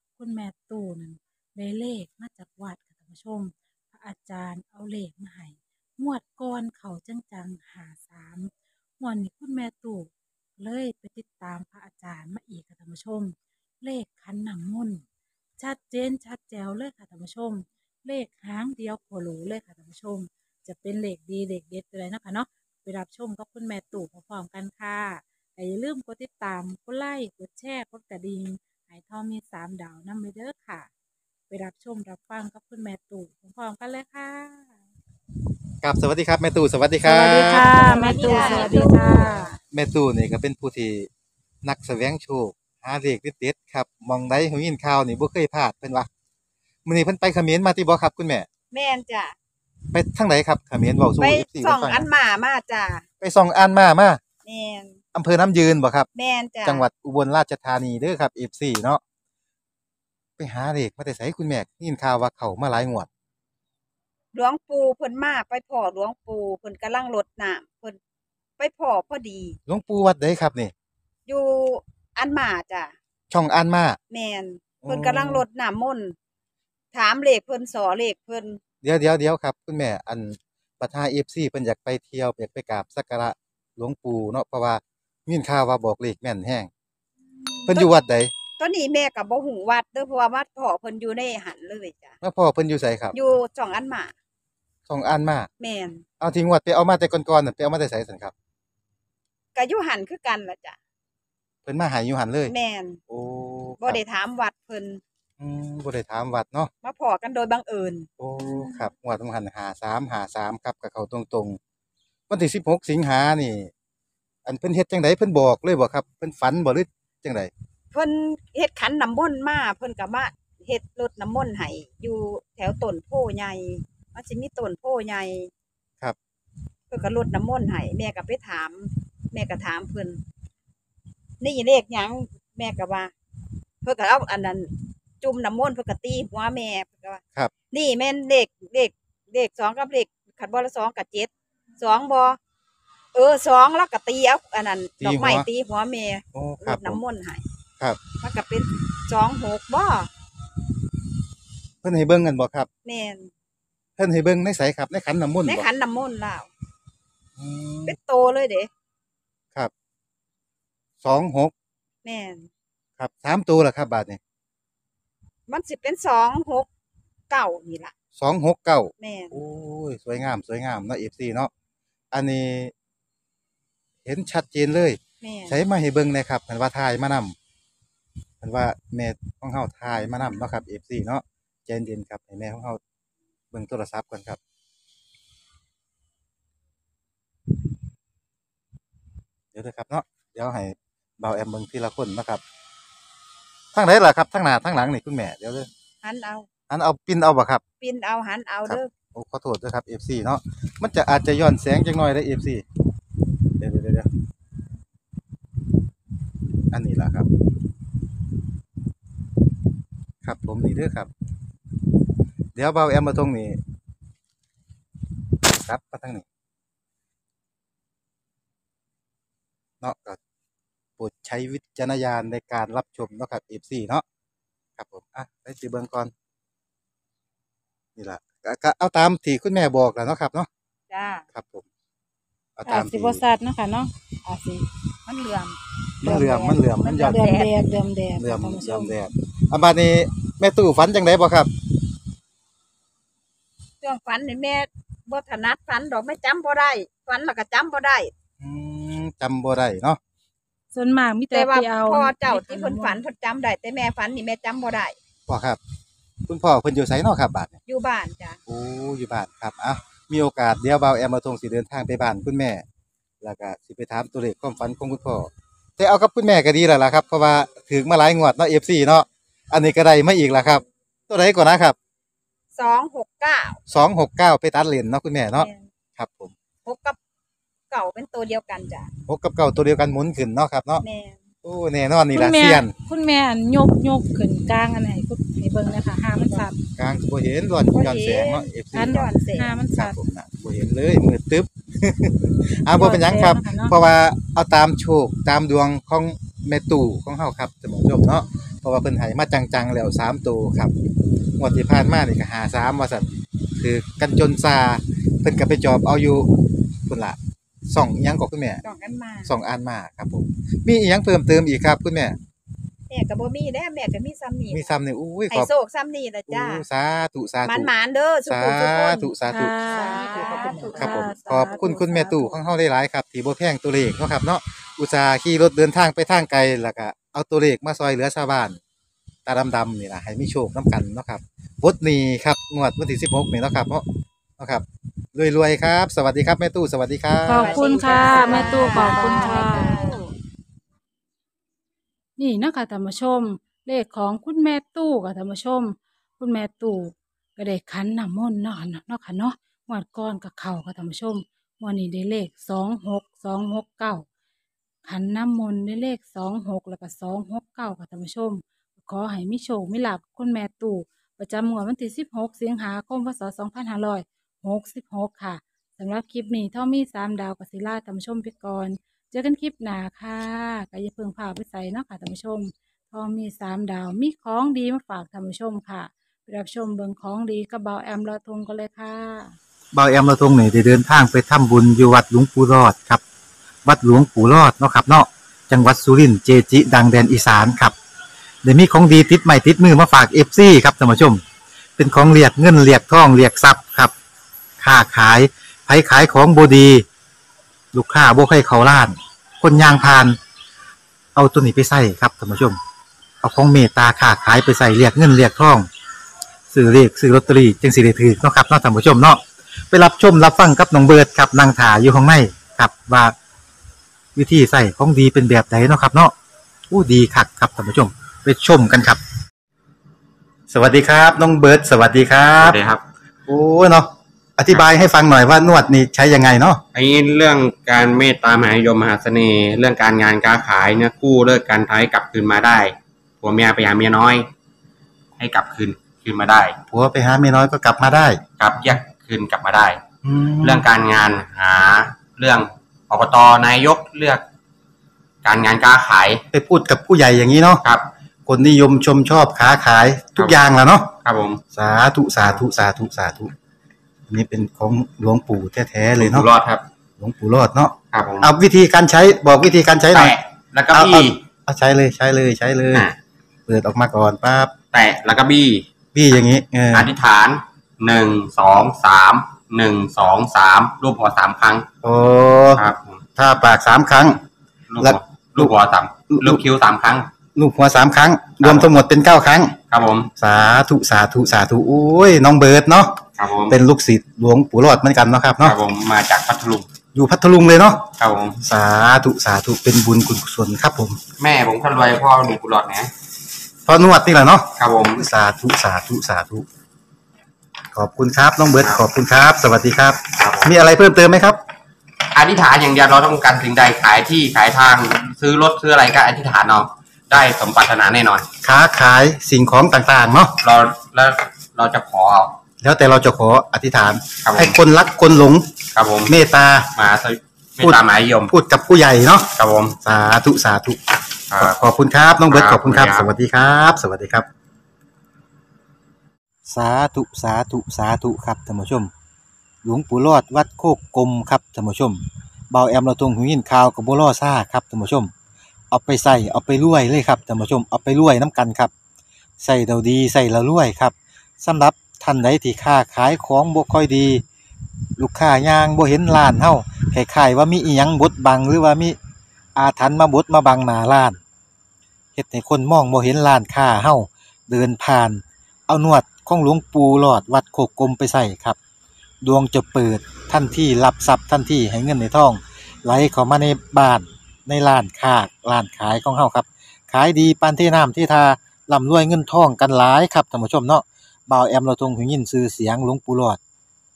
คุณแม่ตู่นั้นได้เลขมาจากวัดค่ะท่านผู้ชม พระอาจารย์เอาเลขมาให้งวดก่อนเขาจังๆหาสามงวดนี้คุณแม่ตู่เลยไปติดตามพระอาจารย์มาอีกค่ะท่านผู้ชม เลขขันน้ำมนต์ชัดเจนชัดแจ๋วเลยค่ะท่านผู้ชม เลขหางเดียวโคโลเลยค่ะท่านผู้ชม จะเป็นเลขดีเลขเด็ดอะไรนะคะเนาะไปรับชมกับคุณแม่ตู่พร้อมๆกันค่ะแต่อย่าลืมกดติดตามกดไลค์กดแชร์กดกระดิ่งใหายทองมีสามดาวนั่ไปเด้อค่ะ ไปรับชมรับฟังกับคุณแม่ตู่พร้อมๆกันเลยค่ะกับสวัสดีครับแม่ตู่สวัสดีครับสวัสดีค่ะรับแม่ตู่สสวัวัสสดีดีค่ะค่ะแม่ตู่นี่ก็เป็นผู้ที่นักแสวงโชคหาเลขเด็ดๆครับมองได้หูยินข่าวนี่บ่เคยพลาดเพิ่นว่ามื้อนี้เพิ่นไปเขมรมาที่บ่ครับคุณแม่ แม่นจ้ะ ไปทางไหนครับเขมรเว้าสู่ไป FC ส่องฟังอันหมามาจ้ะไปส่องอ่านมามาแม่นอำเภอน้ำยืนบ่ครับ แม่นจ้ะจังหวัดอุบลราชธานีเด้อครับ FC เนาะไปหาเลขมาแต่ไสคุณแม่ยินข่าวว่าเข้ามาหลายงวด หลวงปู่เพิ่นมาไปพ่อหลวงปู่เพิ่นกำลังรดน้ำเพิ่นไปพ่อพอดี หลวงปู่วัดใดครับนี่ อยู่อันหมาจ้ะช่องอ่านมา แม่นเพิ่นกำลังรดน้ำมนต์ถามเลขเพิ่นสอเลขเพิ่น เดี๋ยวเดี๋ยวเดี๋ยวครับ คุณแม่อันประธาน FC เพิ่นอยากไปเที่ยวอยากไปกราบสักการะหลวงปู่เนาะเพราะว่ามีข่าวว่าบอกเลขแม่นแฮงเพิ่นอยู่วัดใดตอนนี้แม่ก็บ่ฮู้วัดเด้อเพราะว่าวัดพ่อเพิ่นอยู่ในหันเลยจ้ะมาพ่อเพิ่นอยู่ไสครับ อยู่จ่องอันหมาส่องอ่านมาแม่นเอาทิ้งวัดไปเอามาแต่ก่อนๆน่ะไปเอามาแต่ไสซั่นครับก็อยู่หันคือกันล่ะจ้ะเพิ่นมาหาอยู่หันเลย แม่นโอ้บ่ได้ถามวัดเพิ่น อืมบ่ได้ถามวัดเนาะมาพ้อกันโดยบังเอิญโอ้ครับงวดต้องหัน53 53ครับกับเขาตรงๆ วันที่16สิงหานี่ อันเพิ่นเฮ็ดจังไดเพิ่นบอกเลยบ่ครับเพิ่นฝันบ่หรือจังไดเพิ่นเฮ็ดขันน้ำมนต์มาเพิ่นก็มาเฮ็ดรถน้ำมนต์ให้อยู่แถวต้นโพใหญ่มันสิมีต้นโพใหญ่ครับ เพิ่นก็รดน้ำมนต์ให้แม่ก็ไปถาม แม่ก็ถามเพิ่นนี่เลขหยังแม่ก็ว่า เพิ่นก็เอาอันนั้น จุ่มน้ำมนต์เพิ่นก็ตีหัวแม่เพิ่นก็ว่าครับ นี่แม่นเลขเลขเลขสองกับเลขขันบ่ละสองกับเจ็ดสองบ่เออสองแล้วก็ตีเอาอันนั้นตีดอกไม้หัว ตีหัวแม่โอ้ครรับดผม น้ำมนต์ให้ครับ มันก็เป็นสองหกบ่เพิ่นให้เบิ่งกันบ่ครับ แม่นเพิ่นให้เบิ่งในไสครับในขันน้ำมนต์ในบ่ขันน้ำมนต์แล้วอืมเป็นโตเลยเด้ครับ26แม่นครับสามตัวล่ะครับ บาดนี้ มันสิเป็นสองหกเก้านี่ล่ะ269แม่นโอ้ย สวยงาม สวยงามเนาะ FC เนาะอันนี้ เห็นชัดเจนเลย แม่นใช้มาให้เบิ่งหนะครับเพิ่นว่าถ่ายมานำเพิ่นว่าแม่ของเฮาถ่ายมานำเนาะครับ FC เนาะใจเย็นๆครับให้แม่ของเฮาเบิ่งโทรศัพท์ก่อนครับเดี๋ยวนะครับเนาะเดี๋ยวให้เบาแอมเบิ่งทีละคนเนาะครับ ทางไหนล่ะครับทางหน้าทางหลังนี่คุณแม่เดี๋ยวเด้อหันเอา อันเอาปินเอาบ่ครับ ปินเอาหันเอาครับเด้อโอ้ขอโทษด้วยครับ FC เนาะมันจะอาจจะย้อนแสงจังหน่อยได้ FC เดี๋ยวเดี๋ยวเดี๋ยวอันนี้ล่ะครับ ครับผมนี่เด้อครับ เดี๋ยวเบาแอมมาตรงนี้ครับมาทางนี้เนาะก็โปรดใช้วิจารณญาณในการรับชมเนาะครับ FC เนาะครับผมอะไปสิเบิ่งก่อนนี่ล่ะก็ก็เอาตามที่คุณแม่บอกแหล้วเนาะครับเนาะจ้าครับผมเอาอาตามสิที่บสัตว์เนาะค่ะเนาะอาสิมันเหลื่อม มันเหลื่อมมันเหลื่อมมันหย่อนเดือมแดดเดือมแดดเหลื่อมท่านผู้เหชลื่อมมแดดอันบาดนี้แม่ตู่ฝันจังไดบ่ครับ เรื่องฝันนี่แม่บ่ถนัดฝันดอกไม่จำบ่ได้ฝันแล้วก็จำบ่ได้อืมจำบ่ได้เนาะ ส่วนมากมีแต่แต่ว่าไปเอาพ่อเจ้าที่เพิ่นฝันเพิ่นจำได้แต่แม่ฝันนี่แม่จำบ่ได้พ่อครับ คุณพ่อเพิ่นอยู่ไสเนาะครับบาดนี้อยู่บ้านจ้ะโอ้อยู่บ้านครับอะมีโอกาสเดี๋ยวเบาแอมมาทงสิเดินทางไปบ้านคุณแม่ แล้วก็สิไปถามตัวเลขความฝันของคุณพ่อแต่เอากับคุณแม่ก็ดีแล้วล่ะครับเพราะว่าถึงมาหลายงวดเนาะ FC เนาะอันนี้ก็ได้มาอีกแล้วครับ ตัวใดก่อนนะครับสองหกเก้า269ไปตัดเลนเนาะคุณแม่เนาะครับผม หกกับ เก่าเป็นตัวเดียวกันจ้ะหกกับเก้าตัวเดียวกันหมุนขึ้นเนาะครับเนาะแม่โอ้แน่นอนนี่คุละณแม่เซียนคุณแม่ยกยกขึ้นกลางอันไหนคุณให้เบิ่งนะคะหามันสัตว์กลางบ่เห็นร้อนย้อนแสงเนาะ FC อันเนาะย้อนเสหามันครัสับตว์ผมนะบ่เห็นเลยมืดตึ๊บ อ่าบ่เป็นหยังครับยอดแชเนาะเพราะว่าเอาตามโชคตามดวงของแม่ตู่ของเฮาครับท่านผู้ชมเนาะเพราะว่าเพิ่นให้มาจังๆแล้ว3ตัวครับงวดที่ผ่านมานี่ก็หา3ว่าซั่นคือกันจนซาเพิ่นก็ไปจอบเอาอยู่พุ่นล่ะ ส่องอิหยังก็คุณแม่ต้องกันมาส่องอ่านมาครับผม มีอีหยังเพิ่มเติมอีกครับคุณแม่ แม่ก็บ่มีแล้วแม่ก็มีซ้ำนี่มีซ้ำนี่อุ้ยให้ขอบโศกซ้ำนี่ละจ้าอู้สาธุสามันธุหมานๆเด้อสุสาขุสุขคน ธุสาธุค่ะครับผมสาธุขอบคุณคุณแม่ตู่ของเฮาได้หลายครับที่บ่แพงตัวเลขเนาะครับเนาะอุตส่าห์ขี่รถเดินทางไปทางไกลแล้วก็เอาตัวเลขมาซอยเหลือชาวบ้านตาดำๆนี่ล่ะให้มีโชคนํกันเนาะครับบทนี้ครับงวดวันที่16นี่เนาะครับเนาะเนาะครับรวยๆครับ สวัสดีครับแม่ตู่สวัสดีครับ ขอบคุณค่ะแม่ตู้ขอบคุณค่ะ นี่นะคะธรรมชม เลขของคุณแม่ตู้กับธรรมชม คุณแม่ตู้ก็ได้คันน้ำมนต์เนาะเนาะค่ะเนาะงวดก้อนกับเข่ากับธรรมชมวันนี้ได้เลขสองหกสองหกเก้าขันน้ำมนต์ได้เลขสองหกแล้วก็สองหกเก้ากับธรรมชม ขอให้มิโชคมิลาภคุณแม่ตู่ประจำงวดวันที่สิบหกสิงหาคมพศสองพันห้าร้อย หกสิบหกค่ะสำหรับคลิปนี้ท่ามีสามดาวกับศิลาธรรมชมไปก่อน เจอกันคลิปหน้าค่ะก็อย่าเพิ่งพาไปใส่เนาะค่ะท่านผู้ชมพอมีสามดาวมีของดีมาฝากท่านผู้ชมค่ะไปรับชมเบิงของดีกับเบาแอมลาทงกันเลยค่ะ เบาแอมเราทรงนี่ได้เดินทางไปทำบุญอยู่วัดหลวงปู่รอดครับ วัดหลวงปู่รอดเนาะครับเนาะจังหวัดสุรินทร์เจจิดังแดนอีสานครับเดี๋ยวมีของดีติดใหม่ติดมือมาฝากเอฟซีครับท่านผู้ชม เป็นของเรียกเงินเรียกทองเรียกทรัพย์ครับ ค้าขายไผขายของบดี ลูกค้าบ่ให้เขาล้าน คนยางพาน เอาตัวนี้ไปใส่ครับท่านผู้ชม เอาของเมตตาค้าขายไปใส่เรียกเงินเรียกทองซื้อเรียกซื้อลอตเตอรี่จึงสิได้ถือเนาะครับเนาะท่านผู้ชมเนาะไปรับชมรับฟังกับน้องเบิร์ดครับนางถาอยู่ข้างในครับว่าวิธีใส่ของดีเป็นแบบไหนเนาะครับ เนาะอู้ดีคักครับท่านผู้ชม ไปชมกันครับ สวัสดีครับ น้องเบิร์ดสวัสดีครัครับบสวัสดีครับ โอ้เนาะ อธิบายให้ฟังหน่อยว่านวดนี่ใช้ยังไงเนาะไอ้เรื่องการเมตตามหานิยมมหาเสน่ห์เรื่องการงานการขายเนี่ยกู้เลิกการท้ายกลับคืนมาได้ผัวเมียไปหาเมียน้อย ให้กลับคืนคืนมาได้ผัวไปหาเมียน้อยก็กลับมาได้ กลับแยกคืนกลับมาได้มเรื่องการงานหาเรื่องอบตนายกเลือก การงานการขายไปพูดกับผู้ใหญ่อย่างนี้เนาะครับ คนนิยมชมชอบค้าขายทุกอย่างแหล้วเนาะครับผมสาธุสาธุสาธุสาธุ อันนี้เป็นของหลวงปู่แท้ๆเลยอยู่เนาะ รอดครับหลวงปู่รอดเนาะ ครับผมเอาวิธีการใช้บอกวิธีการใช้หน่อย แตะแล้วก็เอาบี้ เอาใช้เลยใช้เลยใช้เลย อะ เปิดออกมาก่อนปั๊บแตะแล้วก็บี้ พี่อย่างนี้เอออธิษฐานหนึ่งสองสามหนึ่งสองสามรูปหัวสามครั้งโอ้ครับผมถ้าปากสามครั้งลูกแล้หัววลูกหัวสามลูกคิ้วสามครั้ง ลูกหัวสามครั้ง รวมทั้งหมดเป็นเก้าครั้ง ครับผม สาธุสาธุสาธุโอ้ยน้องเบิร์ดเนาะครับผมเป็นลูกศิษย์หลวงปู่รอดเหมือนกันเนาะครับครัเนาะบผมมาจากพัทลุงอยู่พัทลุงเลยเนาะครับผมสาธุสาธุเป็นบุญคุณกุศลครับผมแม่ผมคนรวยพ่อหนุ่มกุหลาบนะพอนวดนี่แหละเนาะครับผมสาธุสาธุสาธุขอบคุณครับน้องเบิร์ดขอบคุณครับ สวัสดีครับ ครับผมมีอะไรเพิ่มเติมไหมครับ อธิษฐานอย่างเดียวเราต้องการสิ่งใดขายที่ขายทาง ซื้อรถซื้ออะไรก็อธิษฐานเอา ได้สมปรารถนาแน่นอน ค้าขายสิ่งของต่างๆเนาะเราแล้วเราจะขอเอา แล้วแต่เราจะขออธิษฐาน ครับผม ให้คนรักคนหลงครับผมเมตตา มาสวิไม่ตามหมายยมพูดกับผู้ใหญ่เนาะครับผมสาธุสาธุ ครับ ขอบคุณครับ น้องเบิร์ตคขรับอบคุณครับขอบสคุณครับวัสดีครับ สวัสดีครับ สาธุสาธุสาธุครับท่านผู้ชม หลวงปู่รอดวัดโคกกลมครับท่านผู้ชมเบาแอมเราตรงหูยินข่าวกับบัวล่อซ่าครับท่านผู้ชม เอาไปใส่เอาไปรวยเลยครับท่านผู้ชมเอาไปรวยน้ำกันครับใส่เราดีใส่เรารวยครับสำหรับท่านใดที่ค้าขายของบ่ค่อยดี ลูกค้ายางบ่เห็นร้านเฮาคล้ายๆว่ามีอีหยังบดบังหรือว่ามีอาถรรพ์มาบดมาบังหน้าร้านเฮ็ดให้คนมองบ่เห็นร้านค้าเฮาเดินผ่าน เอานวดของหลวงปู่หลอดวัดโคกกลมไปใส่ครับ ดวงจะเปิดทันที่รับทรัพย์ทันที่ให้เงินในท้อง ไหลเข้ามาในบ้าน ในร้านค้าร้านขายของเฮาครับ ขายดีปานที่น้ำที่ทาร่ำรวยเงินทองกันหลายครับท่านผู้ชมเนาะบ่าวแอมเราทงหูยินชื่อเสียงหลวงปู่หลอด